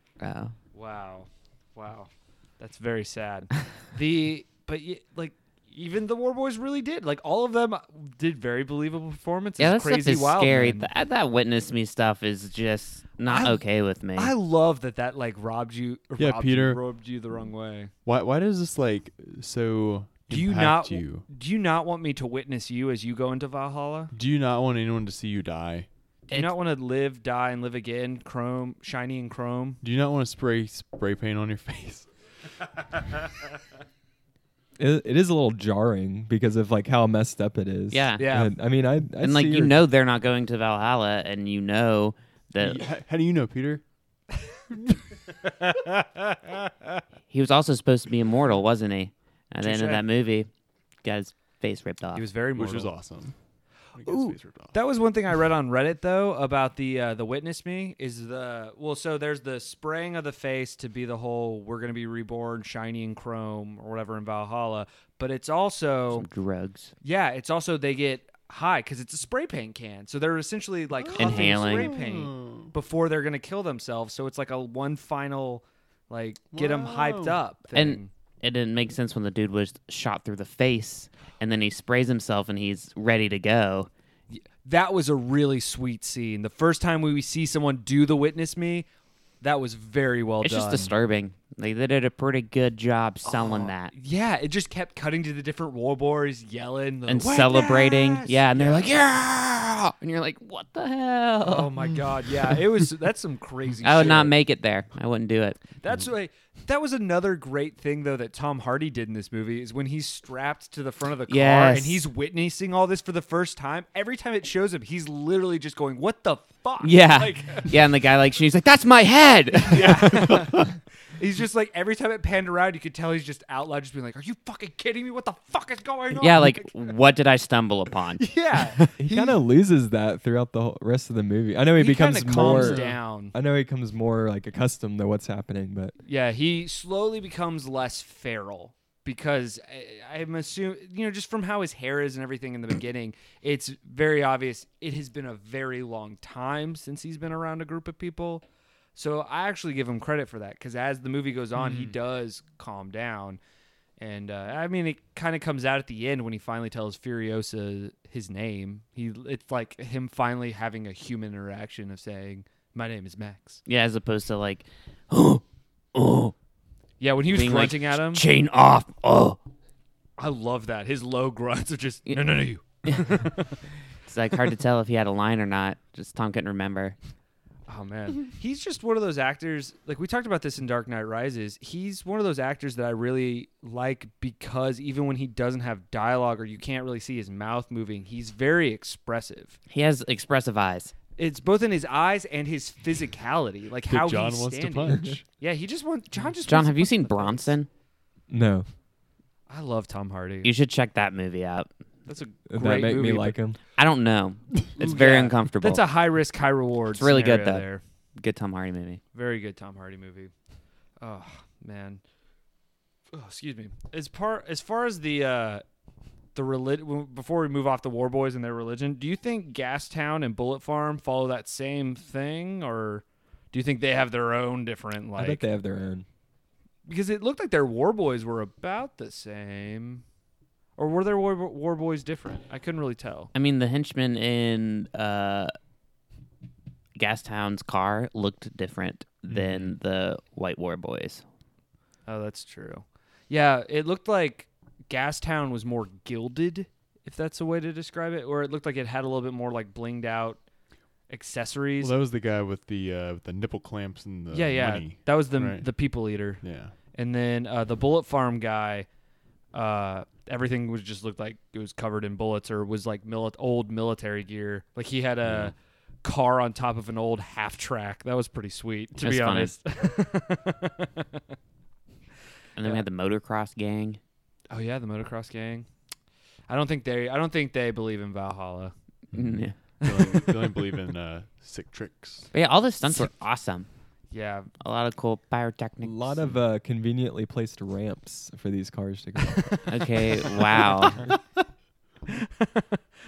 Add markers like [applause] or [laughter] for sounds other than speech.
Oh. Wow. Wow. That's very [laughs] sad. the but y- like even the War Boys really did. Like all of them did very believable performances. Yeah, that crazy stuff is wild scary. men. That, that witness me stuff is just not I- okay with me. I love that that like robbed you Yeah, robbed you- Peter. robbed you the wrong way. Why why does this like so Do you not impact you? do you not want me to witness you as you go into Valhalla? Do you not want anyone to see you die? Do you It's- not want to live, die, and live again? Chrome, shiny and chrome. Do you not want to spray spray paint on your [laughs] face? It, it is a little jarring because of like how messed up it is. yeah. Yeah. And, I mean, I, I and like see you your- know they're not going to Valhalla, and you know that Y- h- How do you know, Peter? he was also supposed to be immortal, wasn't he? At the end Touche. of that movie, got his face ripped off. He was very Which mortal. was awesome. He got his Ooh, face ripped off. That was one thing I read on Reddit though about the uh, the witness me is the well so there's the spraying of the face to be the whole we're gonna be reborn shiny and chrome or whatever in Valhalla but it's also Some drugs. yeah it's also they get high because it's a spray paint can so they're essentially like huffing Inhaling. spray paint Oh. before they're gonna kill themselves so it's like a one final like get them hyped Wow. up thing. And- It didn't make sense when the dude was shot through the face, and then he sprays himself, and he's ready to go. that was a really sweet scene. The first time we see someone do the witness me, that was very well it's done. just disturbing. Like they did a pretty good job selling that Yeah, it just kept cutting to the different war boys yelling the and witness! celebrating. Yeah, and they're like, yeah, and you're like, what the hell? Oh my god, yeah. It was that's some crazy I would not shit. make it there. I wouldn't do it. That's why that was another great thing though that Tom Hardy did in this movie is when he's strapped to the front of the car Yes. and he's witnessing all this for the first time. Every time it shows him, he's literally just going, "What the fuck?" Yeah, [laughs] Like, yeah. And the guy like, she's like, that's my head. [laughs] He's just like every time it panned around, you could tell he's just out loud, just being like, "Are you fucking kidding me? What the fuck is going on?" yeah, like what did I stumble upon? [laughs] yeah, [laughs] he kind of loses that throughout the whole rest of the movie. I know he, he becomes kinda more. calms down. I know he becomes more like accustomed to what's happening, but Yeah, he slowly becomes less feral because I, I'm assuming you know just from how his hair is and everything in the beginning, it's very obvious it has been a very long time since he's been around a group of people. So I actually give him credit for that because as the movie goes on, he Mm. does calm down, and uh, I mean it kind of comes out at the end when he finally tells Furiosa his name. He it's like him finally having a human interaction of saying, "My name is Max." Yeah, as opposed to like, oh, oh, Yeah, when he was being like, grunting at him, chain off. Oh, I love that. His low grunts are just Yeah. no, no, no. You. it's like hard to tell if he had a line or not. Just Tom couldn't remember. Oh [laughs] man, he's just one of those actors. Like we talked about this in Dark Knight Rises. He's one of those actors that I really like because even when he doesn't have dialogue or you can't really see his mouth moving, he's very expressive. He has expressive eyes. It's both in his eyes and his physicality, like That how John he's wants to standing. punch. Yeah, he just wants. John just. John, wants to have you punch seen the face. Bronson? no, I love Tom Hardy. You should check that movie out. That's a Did great that make movie, me but like him. I [laughs] don't know. It's Ooh, very yeah. uncomfortable. That's a high risk, high reward. It's really good, scenario though. There. good Tom Hardy movie. Very good Tom Hardy movie. Oh man. Oh, excuse me. As par as far as the uh the relig- before we move off the War Boys and their religion, do you think Gastown and Bullet Farm follow that same thing or do you think they have their own different I bet like they have their own. because it looked like their War Boys were about the same or were their war, war boys different? I couldn't really tell. I mean, the henchman in uh, Gastown's car looked different Mm-hmm. than the White War Boys. Oh, that's true. Yeah, it looked like Gastown was more gilded, if that's a way to describe it, or it looked like it had a little bit more like blinged out. accessories. Well, that was the guy with the uh, with the nipple clamps and the yeah, yeah. money. That was the right. the people eater, [laughs] Yeah. and then uh, the bullet farm guy. Uh, everything was just looked like it was covered in bullets or was like mili- old military gear. Like he had a car on top of an old half track. That was pretty sweet, to That's be funny. honest. [laughs] And then we Yeah. had the motocross gang. oh yeah, the motocross gang. I don't think they. I don't think they believe in Valhalla. Mm-hmm. Yeah. They only, they only believe in uh, sick tricks. But yeah, all the stunts were awesome. Yeah, A lot of cool A pyrotechnics. lot of uh, conveniently placed ramps for these cars [laughs] to go. Okay, wow.